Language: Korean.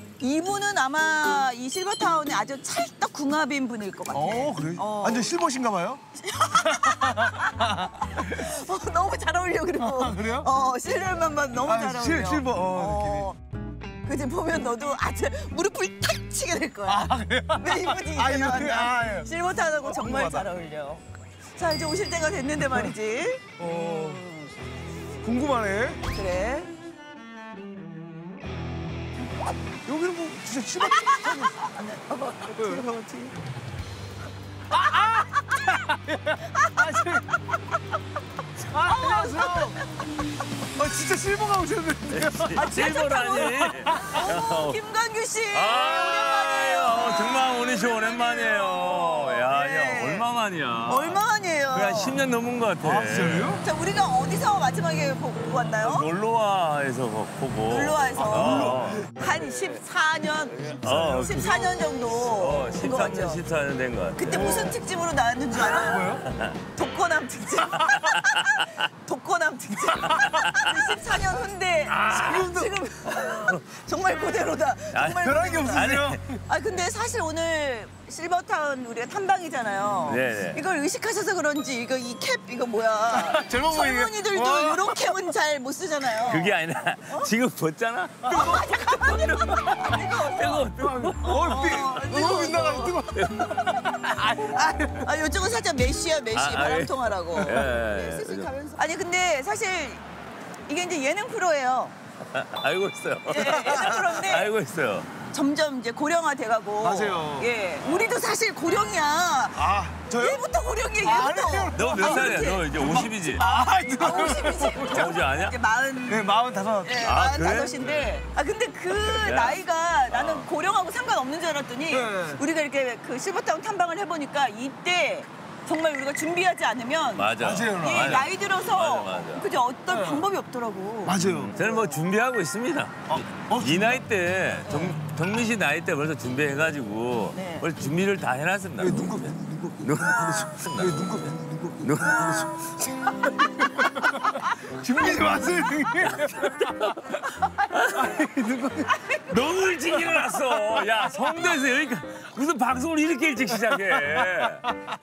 이분은 아마 이 실버타운의 아주 찰떡 궁합인 분일 것 같아. 어, 그래? 어. 완전 실버신가 봐요? 어, 너무 잘 어울려 그리고. 아, 그래요? 어 실물만 봐도 너무 아, 잘 어울려. 실- 실버, 어, 그지 보면 너도 아주 무릎을 탁 치게 될 거야. 아, 그래요? 왜 이분이 아, 이제 이거, 나왔나? 아, 예. 실버타운하고 정말 궁금하다. 잘 어울려. 자 이제 오실 때가 됐는데 말이지. 어, 궁금하네. 그래. 여기는 뭐 진짜 실버. 어, 왜요? 아, 안녕하세요. 아, 진짜 실버가 오셨는데요. 실버라니. 어, 김광규 씨 아, 오랜만이에요. 어, 정말 오늘 씨 오랜만이에요. 야, 네. 야, 얼마만이야. 얼마 만이에요? 그냥 10년 넘은 것 같아. 아, 진짜요? 자 우리가 어디서 마지막에 보고 왔나요? 놀러와에서 보고. 놀러와에서 어, 한 14년, 어, 14년 정도 어, 된것 13년, 같죠? 14년 된 것 같아. 그때 무슨 특집으로 나왔는 줄 알아요? 독거남 특집. 독거남 특집. 14년 후인데 지금 정말 그대로다. 정말 변한 게 그대로다. 없으세요? 아 근데 사실 오늘 실버타운 우리가 탐방이잖아요. 네네. 이걸 의식하셔서 그런지 이거 이 캡 이거 뭐야? 젊은이들도 와. 이런 캡은 잘못 쓰잖아요. 그게 아니라 지금 벗잖아. 어, 잠깐만요. 뜨거, 뜨거. 어, 삐, 너무 빗나가서 뜨거. 아 이쪽은 살짝 메쉬야 메쉬 아, 아, 바람 예. 통하라고. 예, 예, 예. 쓱쓱하면서. 아니 근데 사실 이게 이제 예능 프로예요. 알고 있어요. 예, 예능 프로인데 알고 있어요. 점점 이제 고령화 돼가고. 맞아요. 예, 우리도 사실 고령이야. 아, 저요? 얘부터 고령이야 아, 얘부터. 아니에요. 너몇 아, 살이야? 너 이제 50이지? 아, 아, 이거. 50이지. 어제 아니야? 이제 마흔. 네, 마흔 다섯. 예, 아, 마흔 그래? 다섯인데. 아 근데 그 야. 나이가 나는 고령하고 상관없는 줄 알았더니 네. 우리가 이렇게 그 실버타운 탐방을 해보니까 이때 정말 우리가 준비하지 않으면 맞아. 맞아요. 이 맞아. 나이 들어서 맞아, 맞아. 그죠 어떤 네. 방법이 없더라고. 맞아요. 저는 뭐 준비하고 있습니다. 어, 이 나이 때, 정, 정민 씨 나이 때 벌써 준비해가지고 네. 벌써 준비를 다 해놨습니다. 왜 눈곱, 눈곱, 눈- 왜 눈곱, 눈곱. 눈- 준비지 마세요, 형님. 너무 일찍 일어났어. 야, 성대에서 여기까 무슨 방송을 이렇게 일찍 시작해.